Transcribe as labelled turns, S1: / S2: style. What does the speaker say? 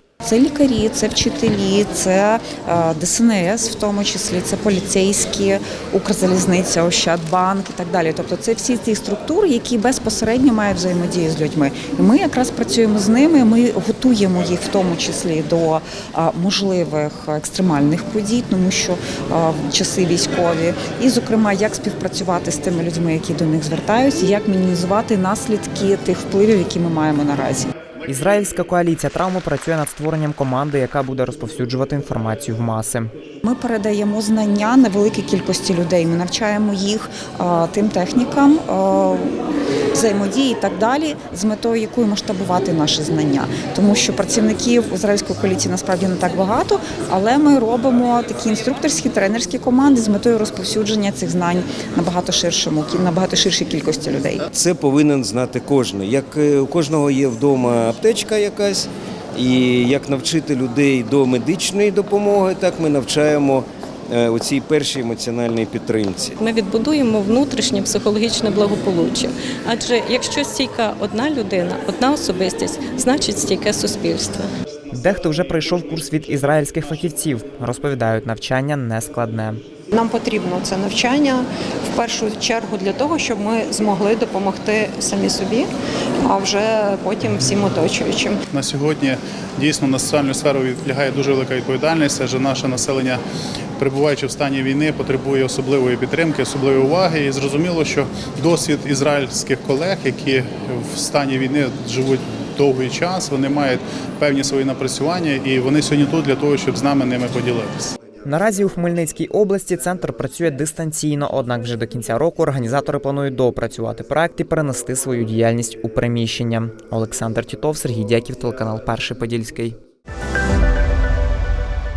S1: Це лікарі, це вчителі, це е, ДСНС, в тому числі це поліцейські, Укрзалізниця, Ощадбанк і так далі. Тобто, це всі ці структури, які безпосередньо мають взаємодію з людьми. І ми якраз працюємо з ними. Ми готуємо їх в тому числі до е, можливих екстремальних подій, тому що е, в часи військові, і зокрема, як співпрацювати з тими людьми, які до них звертаються, як мінімізувати наслідки тих впливів, які ми маємо наразі.
S2: Ізраїльська коаліція травми працює над створенням команди, яка буде розповсюджувати інформацію в маси.
S1: Ми передаємо знання невеликій кількості людей. Ми навчаємо їх тим технікам взаємодії і так далі, з метою якою масштабувати наші знання. Тому що працівників ізраїльської коаліції насправді не так багато, але ми робимо такі інструкторські тренерські команди з метою розповсюдження цих знань набагато ширшому набагато ширшій кількості людей.
S3: Це повинен знати кожен. Як е, у кожного є вдома аптечка якась, і як навчити людей до медичної допомоги, так ми навчаємо у цій першій емоціональній підтримці.
S4: Ми відбудуємо внутрішнє психологічне благополуччя. Адже якщо стійка одна людина, одна особистість, значить стійке суспільство.
S2: Дехто вже пройшов курс від ізраїльських фахівців. Розповідають, навчання не складне.
S5: Нам потрібно це навчання в першу чергу для того, щоб ми змогли допомогти самі собі, а вже потім всім оточуючим.
S6: На сьогодні дійсно на соціальну сферу відлягає дуже велика відповідальність, адже наше населення, перебуваючи в стані війни, потребує особливої підтримки, особливої уваги. І зрозуміло, що досвід ізраїльських колег, які в стані війни живуть довгий час, вони мають певні свої напрацювання, і вони сьогодні тут для того, щоб з нами ними поділитися.
S2: Наразі у Хмельницькій області центр працює дистанційно, однак вже до кінця року організатори планують доопрацювати проект і перенести свою діяльність у приміщення. Олександр Тітов, Сергій Дяків, телеканал Перший Подільський.